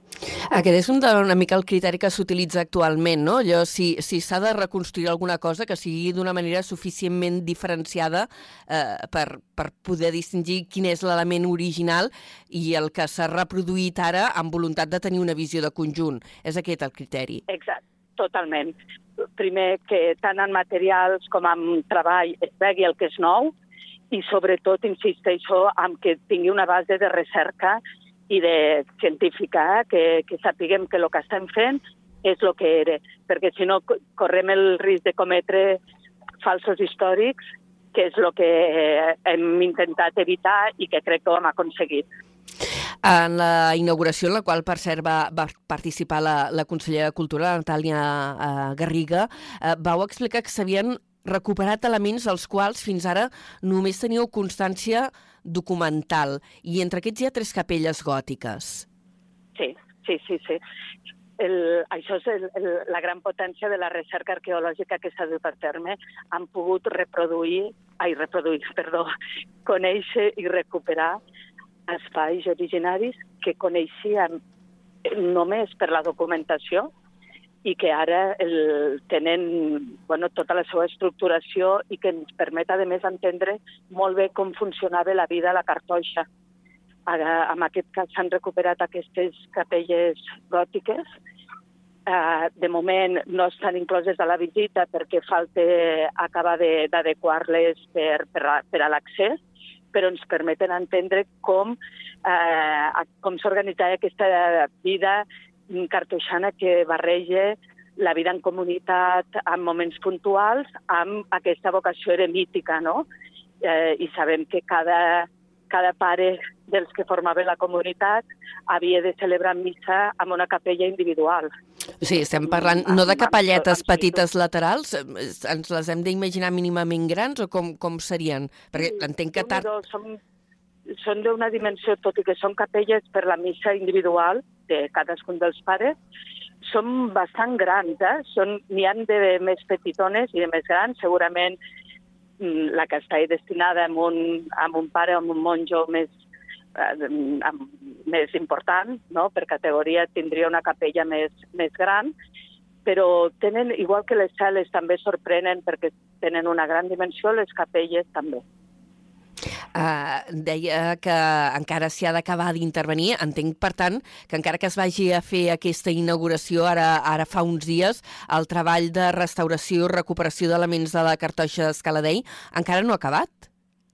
Aquest és un una mica el criteri que s'utilitza actualment, no? Allò, si si s'ha de reconstruir alguna cosa que sigui d'una manera suficientment diferenciada eh, per, per poder distingir quin és l'element original i el que s'ha reproduït ara amb voluntat de tenir una visió de conjunt. És aquest el criteri. Exacte, totalment. Primer, que tant en materials com en treball es vegi el que és nou i sobretot insisteixo en que tingui una base de recerca i de científica, eh, que, que sapiguem que el que estem fent és el que era, perquè si no co- correm el risc de cometre falsos històrics, que és el que eh, hem intentat evitar i que crec que ho hem aconseguit. En la inauguració, en la qual, per cert, va, va participar la, la consellera de Cultura, Natàlia eh, Garriga, eh, vau explicar que s'havien recuperat elements dels quals fins ara només teníeu constància documental. I entre aquests hi ha tres capelles gòtiques. Sí, sí, sí, sí. El, això és el, el, la gran potència de la recerca arqueològica que s'ha dut a terme. Han pogut reproduir, ai, reproduir, perdó, conèixer i recuperar espais originaris que coneixíem només per la documentació i que ara el, tenen bueno, tota la seva estructuració i que ens permet, a més, entendre molt bé com funcionava la vida a la cartoixa. Ara, en aquest cas s'han recuperat aquestes capelles gòtiques. Uh, de moment no estan incloses a la visita perquè falta acabar d'adequar-les per, per, a, per a l'accés, però ens permeten entendre com, eh, com s'organitzava aquesta vida cartoixana que barreja la vida en comunitat en moments puntuals amb aquesta vocació eremítica, no? Eh, I sabem que cada, cada pare dels que formaven la comunitat havia de celebrar missa amb una capella individual. Sí, estem parlant no de capelletes petites laterals, ens les hem d'imaginar mínimament grans o com, com serien? Perquè entenc que tard... Són, són d'una dimensió, tot i que són capelles per la missa individual, de cadascun dels pares, són bastant grans, eh? N'hi han de més petitones i de més grans, segurament mm, la que està destinada a un, a un pare o a un monjo més, eh, més important, no? per categoria tindria una capella més, més gran, però tenen, igual que les cel·les també sorprenen perquè tenen una gran dimensió, les capelles també. Uh, deia que encara s'hi ha d'acabar d'intervenir. Entenc, per tant, que encara que es vagi a fer aquesta inauguració ara, ara fa uns dies, el treball de restauració i recuperació d'elements de la cartoixa d'Escaladell encara no ha acabat?